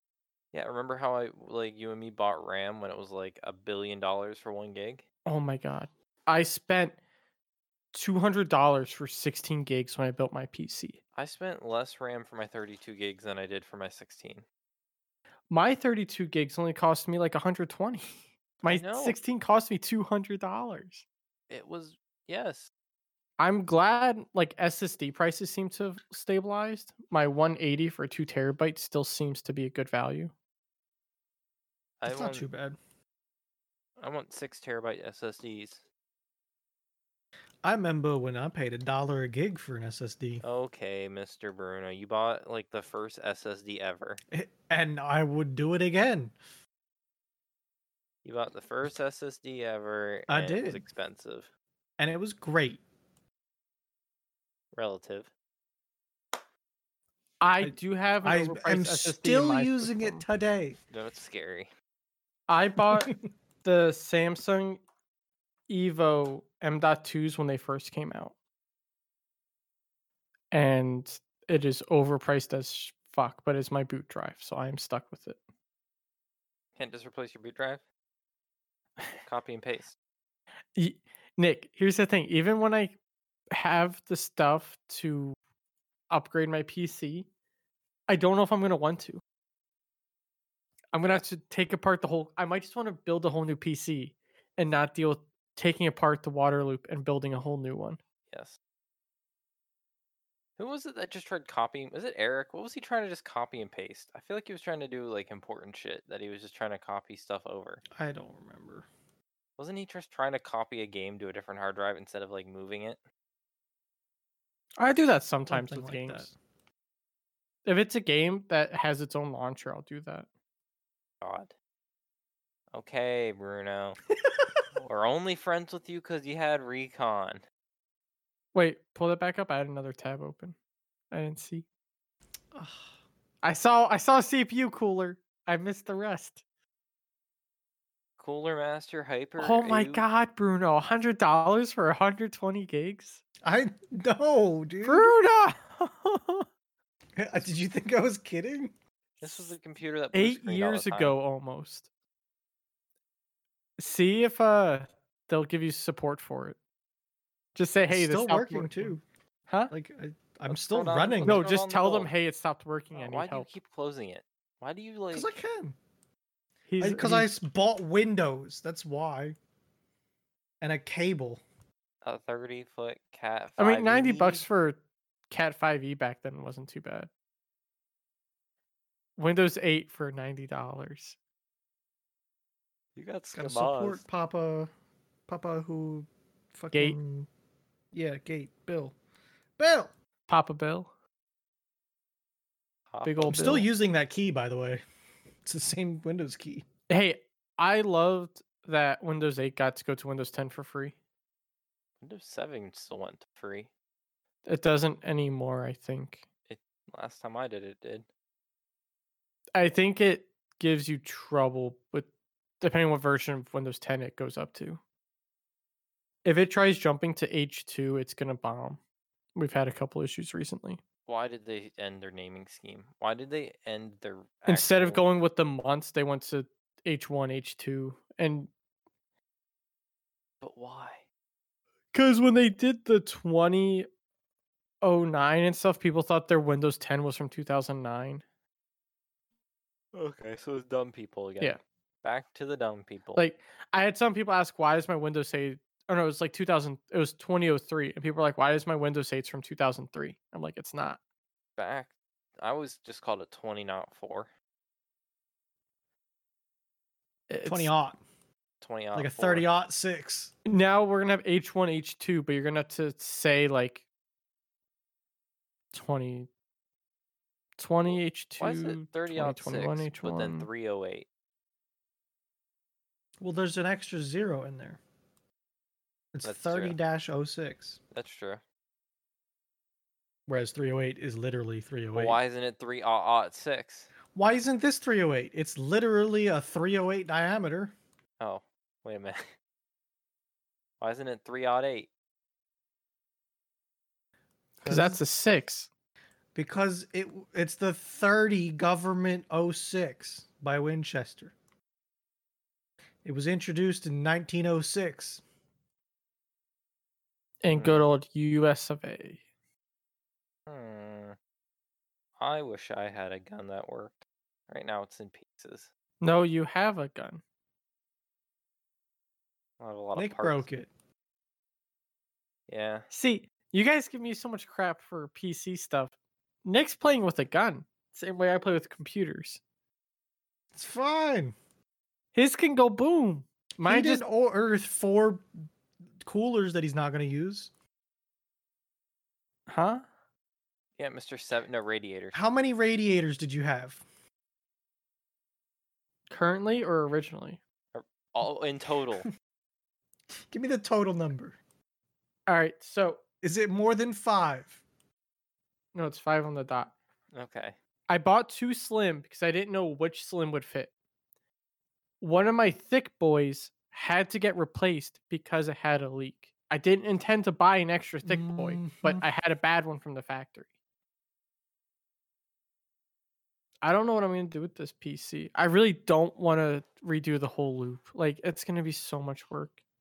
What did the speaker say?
Yeah, remember how I like you and me bought RAM when it was like a billion dollars for one gig? Oh my god, I spent two hundred dollars for 16 gigs when I built my PC. I spent less RAM for my 32 gigs than I did for my 16. My 32 gigs only cost me like 120. My know. 16 cost me 200 dollars. It was yes. I'm glad like SSD prices seem to have stabilized. My 180 for two terabytes still seems to be a good value. I It's want not too bad. I want six terabyte SSDs. I remember when I paid a dollar a gig for an SSD, Okay, Mr. Bruno, you bought like the first SSD ever. eh, and I would do it again. You bought the first SSD ever. I and It was did. expensive, And it was great. relative. I, I- do have an I overpriced am SSD in still my using it system. today. No, it's scary. I bought the Samsung Evo M.2s when they first came out. And it is overpriced as sh- fuck, but it's my boot drive, so I am stuck with it. Can't just replace your boot drive. Copy and paste. Y- Nick, here's the thing. Even when I have the stuff to upgrade my PC, I don't know if I'm going to want to. I'm going to have to take apart the whole I might just want to build a whole new PC and not deal with taking apart the water loop and building a whole new one. Yes. Who was it that just tried copying? Was it Eric? What was he trying to just copy and paste? I feel like he was trying to do like important shit that he was just trying to copy stuff over. I don't remember. Wasn't he just trying to copy a game to a different hard drive instead of like moving it? I do that sometimes Something with like games. that. If it's a game that has its own launcher, I'll do that. God. Okay, Bruno. We're only friends with you because you had recon. Wait, pull that back up. I had another tab open. I didn't see. I saw I saw CPU cooler. I missed the rest. Cooler Master Hyper. Oh my Ayu- god, Bruno. $100 for 120 gigs? I know, dude. Uh, Bruno! Did you think I was kidding? This was the computer that blew Eight screened all the years time. ago almost. See if uh they'll give you support for it. Just say, hey, it's this still stopped working too. Huh? Like I, I'm Let's still scroll down- running. let's No, put it on just the tell them, hold. hey, it stopped working. I Oh, need Why do Oh. you help. keep closing it? Why do you like? because I can. He's Because I s- bought Windows. That's why. And a cable. a 30 foot cat. I mean, 90 5e? bucks for Cat 5e back then wasn't too bad. Windows 8 for $90. You got Gotta scabbed. support Papa, Papa who, Gate. fucking yeah, Gate Bill, Bill. Papa Bill. Pop Big up. old I'm still Bill. using that key, by the way. It's the same Windows key. Hey, I loved that Windows 8 got to go to Windows 10 for free. Windows 7 still went free. It doesn't anymore, I think. Last time I did it, did. I think it gives you trouble with depending on what version of Windows 10 it goes up to. If it tries jumping to H2, it's going to bomb. We've had a couple issues recently. Why did they end their naming scheme? Why did they end their. Instead of actual- going with the months, they went to H1, H2. And But why? because when they did the 2009 and stuff, people thought their Windows 10 was from 2009. Okay, so it's dumb people again. Yeah. Back to the dumb people. Like I had some people ask, why does my Windows say? Or no, it was like 2000. It was 2003, and people were like, why does my Windows say it's from 2003? I'm like, it's not. Back. I was just called it 20, not 4. It's, Twenty aught, 20 like a thirty aught six. Now we're gonna have H1, H2, but you're gonna have to say like 20, 20 H2. Why is it 30 out 6, 2021 but then H1? 308? Well, there's an extra zero in there. It's That's thirty zero. dash oh six, That's true. whereas three oh eight is literally three oh But eight. why isn't it 3 aught 6? Why isn't this 308? It's literally a 308 diameter. Oh, wait a minute. Why isn't it three odd eight? Because that's a six. because it w- it's the 30 government 06 by Winchester. It was introduced in 1906. And Mm. good old U.S. of A. Hmm. I wish I had a gun that worked. Right now it's in pieces. No, you have a gun. I have a lot Nick of parts. broke it. Yeah. See, you guys give me so much crap for PC stuff. Nick's playing with a gun, same way I play with computers. It's fine. His can go boom. I Mine did just did Earth 4 coolers that he's not going to use? Huh? Yeah, Mr. Seven. No radiator. How many radiators did you have? Currently or originally? All in total. Give me the total number. All right. So Is it more than five? no, it's five on the dot. Okay. I bought two slim because I didn't know which slim would fit. One of my thick boys had to get replaced because it had a leak. I didn't intend to buy an extra thick boy, but Mm-hmm. Mhm. I had a bad one from the factory. I don't know what I'm going to do with this PC. I really don't want to redo the whole loop. Like, it's going to be so much work.